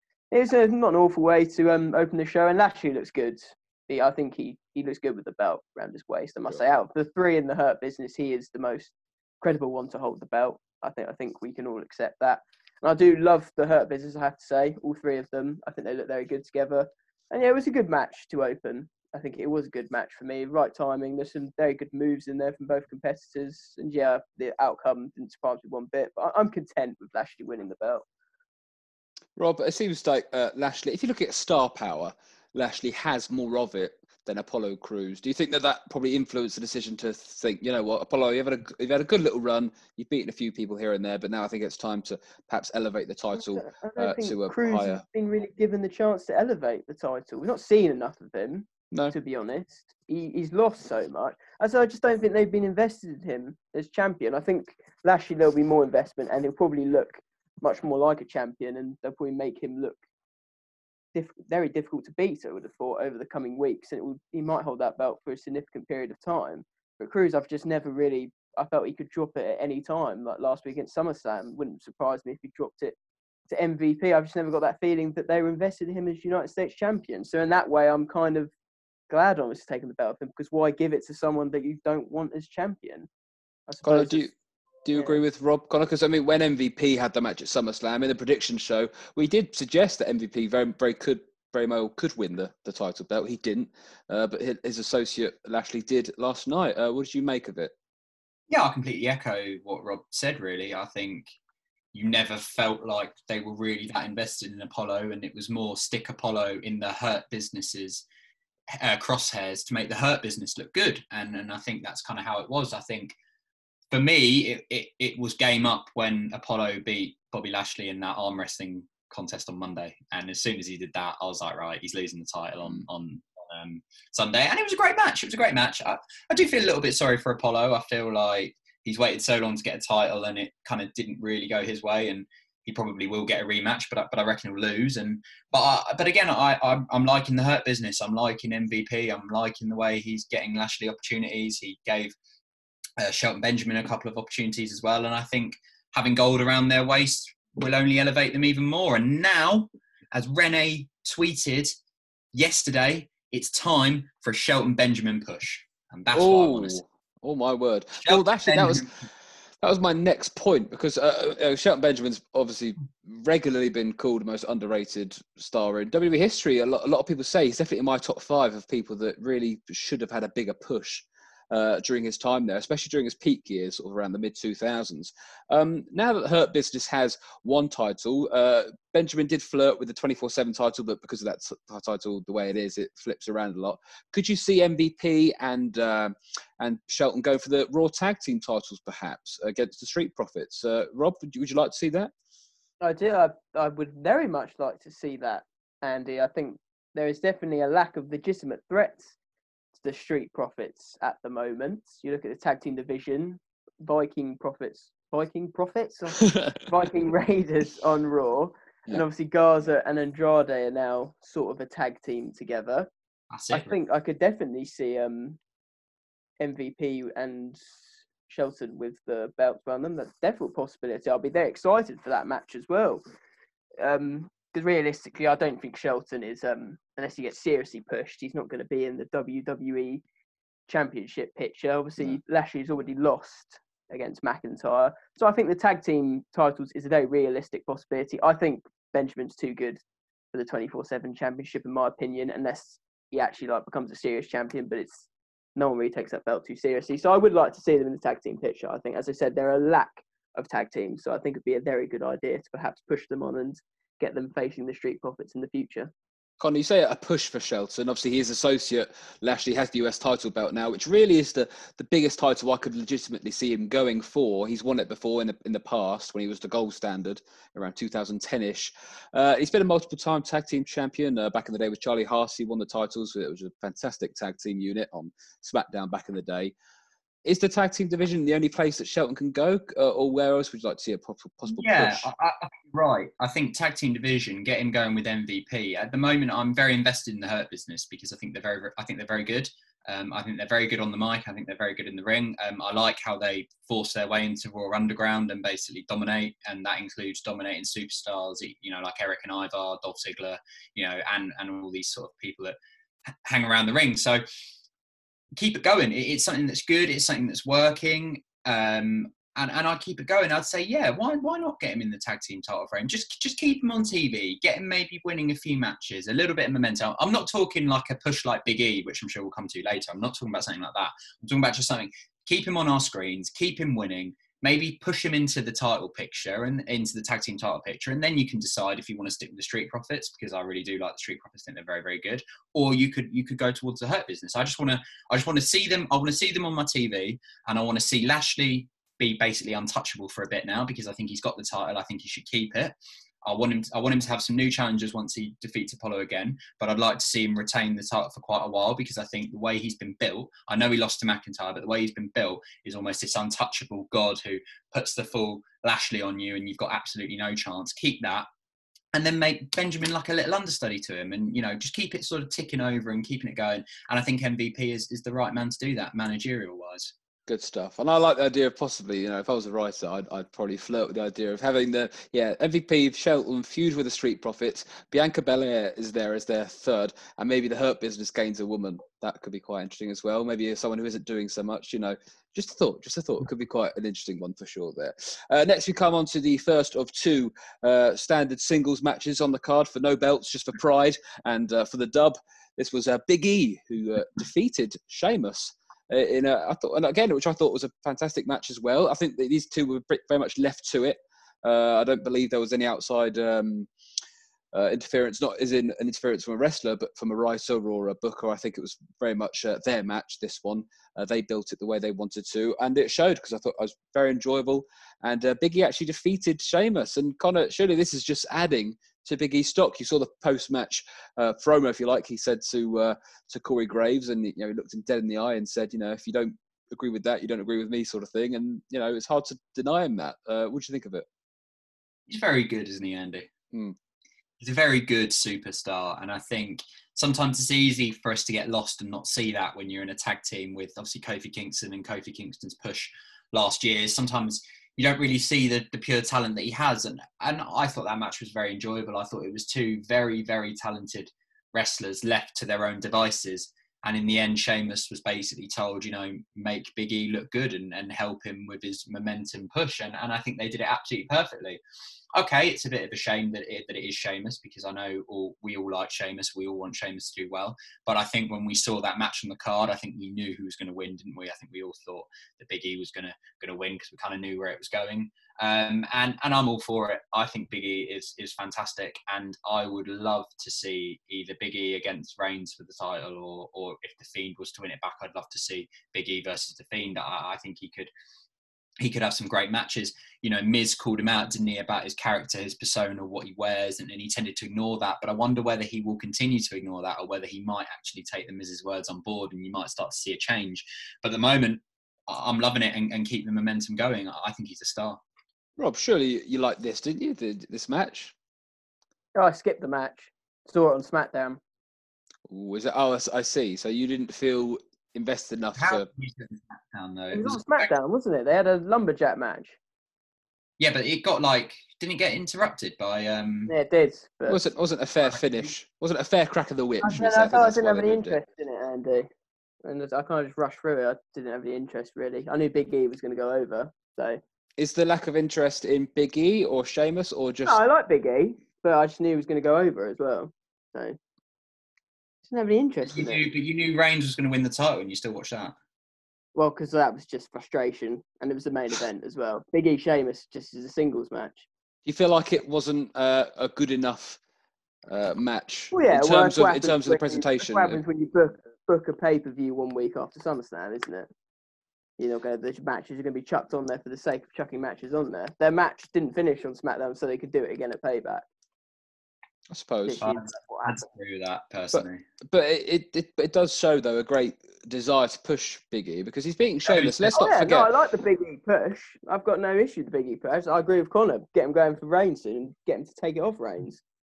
it's a, not an awful way to um, open the show, and Lashley looks good. He, I think he, he looks good with the belt around his waist. I must say, out of the three in the Hurt business, he is the most credible one to hold the belt. I think I think we can all accept that. And I do love the Hurt business. I have to say, all three of them. I think they look very good together. And yeah, it was a good match to open. I think it was a good match for me. Right timing. There's some very good moves in there from both competitors. And yeah, the outcome didn't surprise me one bit. But I'm content with Lashley winning the belt. Rob, it seems like uh, Lashley, if you look at star power, Lashley has more of it than Apollo Crews. Do you think that that probably influenced the decision to think, you know what, Apollo, you've had a, you've had a good little run, you've beaten a few people here and there, but now I think it's time to perhaps elevate the title I don't, I don't uh, to a Crews higher. Has been really given the chance to elevate the title. We've not seen enough of him. No. To be honest, he, he's lost so much, and so I just don't think they've been invested in him as champion. I think Lashley there'll be more investment, and he'll probably look much more like a champion, and they'll probably make him look diff- very difficult to beat. I would have thought over the coming weeks, and would, he might hold that belt for a significant period of time. But Crews, I've just never really. I felt he could drop it at any time. Like last week against SummerSlam, wouldn't surprise me if he dropped it to MVP. I've just never got that feeling that they were invested in him as United States champion. So in that way, I'm kind of glad I was taking the belt of him because why give it to someone that you don't want as champion? I suppose. do you, do you yeah. agree with Rob Connor? Because I mean, when MVP had the match at SummerSlam in the prediction show, we did suggest that MVP very, very could, very well could win the, the title belt. He didn't, uh, but his, associate Lashley did last night. Uh, what did you make of it? Yeah, I completely echo what Rob said. Really, I think you never felt like they were really that invested in Apollo, and it was more stick Apollo in the hurt businesses uh, crosshairs to make the hurt business look good, and and I think that's kind of how it was. I think for me, it, it, it was game up when Apollo beat Bobby Lashley in that arm wrestling contest on Monday. And as soon as he did that, I was like, right, he's losing the title on on um, Sunday. And it was a great match. It was a great match. I, I do feel a little bit sorry for Apollo. I feel like he's waited so long to get a title, and it kind of didn't really go his way. And he probably will get a rematch, but I, but I reckon he'll lose. And but I, but again, I I'm, I'm liking the hurt business. I'm liking MVP. I'm liking the way he's getting Lashley opportunities. He gave uh, Shelton Benjamin a couple of opportunities as well. And I think having gold around their waist will only elevate them even more. And now, as Renee tweeted yesterday, it's time for a Shelton Benjamin push. And that's oh, what I want to see. Oh my word! Shelton well, actually, that was that was my next point because uh, uh, Shelton Benjamin's obviously regularly been called the most underrated star in WWE history. A lot, a lot of people say he's definitely in my top five of people that really should have had a bigger push uh, during his time there, especially during his peak years, sort of around the mid 2000s. Um, now that Hurt Business has one title, uh, Benjamin did flirt with the 24 7 title, but because of that t- title, the way it is, it flips around a lot. Could you see MVP and uh, and Shelton go for the Raw Tag Team titles perhaps against the Street Profits? Uh, Rob, would you, would you like to see that? I do. I, I would very much like to see that, Andy. I think there is definitely a lack of legitimate threats the Street Profits at the moment. You look at the tag team division, Viking Profits, Viking Profits, Viking Raiders on Raw, yeah. and obviously Garza and Andrade are now sort of a tag team together. I think I could definitely see um, MVP and Shelton with the belts around them. That's definitely a possibility. I'll be very excited for that match as well. Um, because realistically, I don't think Shelton is, um, unless he gets seriously pushed, he's not going to be in the WWE Championship picture. Obviously, Lashley's already lost against McIntyre, so I think the tag team titles is a very realistic possibility. I think Benjamin's too good for the twenty four seven Championship, in my opinion, unless he actually like becomes a serious champion. But it's no one really takes that belt too seriously. So I would like to see them in the tag team picture. I think, as I said, they're a lack of tag teams, so I think it'd be a very good idea to perhaps push them on and get them facing the Street Profits in the future. Connor, you say a push for Shelton. Obviously, his associate Lashley has the US title belt now, which really is the, the biggest title I could legitimately see him going for. He's won it before in the, in the past when he was the gold standard around 2010 ish. Uh, he's been a multiple time tag team champion. Uh, back in the day with Charlie Haas, he won the titles. It was a fantastic tag team unit on SmackDown back in the day. Is the tag team division the only place that Shelton can go, uh, or where else would you like to see a possible yeah, push? I, I, right. I think tag team division, get him going with MVP. At the moment, I'm very invested in the Hurt business because I think they're very, I think they're very good. Um, I think they're very good on the mic. I think they're very good in the ring. Um, I like how they force their way into Raw Underground and basically dominate, and that includes dominating superstars, you know, like Erik and Ivar, Dolph Ziggler, you know, and and all these sort of people that hang around the ring. So keep it going. it's something that's good. It's something that's working. Um, and, and I keep it going. I'd say, yeah, why why not get him in the tag team title frame? Just just keep him on TV. Get him maybe winning a few matches, a little bit of momentum. I'm not talking like a push like Big E, which I'm sure we'll come to later. I'm not talking about something like that. I'm talking about just something. Keep him on our screens. Keep him winning maybe push him into the title picture and into the tag team title picture, and then you can decide if you want to stick with the Street Profits because I really do like the Street Profits. I think they're very very good. Or you could you could go towards the Hurt business. I just want to I just want to see them. I want to see them on my TV, and I want to see Lashley be basically untouchable for a bit now because I think he's got the title. I think he should keep it. I want him. To, I want him to have some new challenges once he defeats Apollo again. But I'd like to see him retain the title for quite a while because I think the way he's been built. I know he lost to McIntyre, but the way he's been built is almost this untouchable god who puts the full Lashley on you, and you've got absolutely no chance. Keep that, and then make Benjamin like a little understudy to him, and you know just keep it sort of ticking over and keeping it going. And I think MVP is is the right man to do that, managerial wise. Good stuff. And I like the idea of possibly, you know, if I was a writer, I'd, I'd probably flirt with the idea of having the, yeah, MVP Shelton feud with the Street Profits. Bianca Belair is there as their third, and maybe the Hurt Business gains a woman. That could be quite interesting as well. Maybe someone who isn't doing so much, you know. Just a thought, just a thought. It could be quite an interesting one for sure there. Uh, next, we come on to the first of two uh, standard singles matches on the card for no belts, just for pride and uh, for the dub. This was uh, Big E who uh, defeated Sheamus. Uh, in a, I thought, and again, which I thought was a fantastic match as well. I think these two were very much left to it. Uh, I don't believe there was any outside um, uh, interference, not as in an interference from a wrestler, but from a writer or a booker. I think it was very much uh, their match. This one, uh, they built it the way they wanted to, and it showed because I thought it was very enjoyable. And uh, Biggie actually defeated Sheamus, and Connor. Surely this is just adding to Big E's stock. You saw the post-match uh, promo, if you like. He said to uh, to Corey Graves, and you know, he looked him dead in the eye and said, you know, if you don't agree with that, you don't agree with me, sort of thing. And you know, it's hard to deny him that. Uh, what do you think of it? He's very good, isn't he, Andy? Hmm. He's a very good superstar, and I think sometimes it's easy for us to get lost and not see that when you're in a tag team with obviously Kofi Kingston and Kofi Kingston's push last year. Sometimes you don't really see the, the pure talent that he has. And, and I thought that match was very enjoyable. I thought it was two very, very talented wrestlers left to their own devices. And in the end, Sheamus was basically told, you know, make Big E look good and, and help him with his momentum push. And, and I think they did it absolutely perfectly okay, it's a bit of a shame that it, that it is Sheamus because I know all, we all like Sheamus. We all want Sheamus to do well. But I think when we saw that match on the card, I think we knew who was going to win, didn't we? I think we all thought that Big E was going to going to win because we kind of knew where it was going. Um, and and I'm all for it. I think Big E is is fantastic, and I would love to see either Big E against Reigns for the title, or or if the Fiend was to win it back, I'd love to see Big E versus the Fiend. I, I think he could he could have some great matches. You know, Miz called him out, didn't he, about his character, his persona, what he wears, and, and he tended to ignore that. But I wonder whether he will continue to ignore that or whether he might actually take the Miz's words on board and you might start to see a change. But at the moment, I'm loving it and, and keep the momentum going. I think he's a star. Rob, surely you liked this, didn't you, this match? Oh, I skipped the match. Saw it on SmackDown. Was it? Oh, I see. So you didn't feel invested enough How to. SmackDown though? It was on SmackDown, wasn't it? They had a lumberjack match. Yeah, but it got like didn't it get interrupted by um Yeah, it did. But... It wasn't wasn't a fair finish. Wasn't a fair crack of the whip. I, mean, I, I thought I didn't have they any moved it. interest in it, Andy. And I kind of just rushed through it. I didn't have any interest really. I knew Big E was going to go over, so. Is the lack of interest in Big E or Sheamus or just? No, I like Big E, but I just knew he was going to go over as well. So. Didn't have any interest you in knew, it. but you knew Reigns was going to win the title and you still watched that. Well, because that was just frustration, and it was the main event as well. Big E Sheamus just is a singles match. Do you feel like it wasn't uh, a good enough uh, match Well, yeah, in terms that's what of in terms of the when you- presentation. That's what happens when you book book a pay per view one week after SummerSlam, isn't it? You're not going to, the matches are going to be chucked on there for the sake of chucking matches on there. Their match didn't finish on SmackDown, so they could do it again at Payback. I suppose. This I'd- that's I'd agree with that personally. But it, it, it, it does show, though, a great desire to push Big E because he's being Sheamus. Let's Oh, not yeah, forget. no, I like the Big E push. I've got no issue with the Big E push. I agree with Connor. Get him going for Reigns soon get him to take it off Reigns.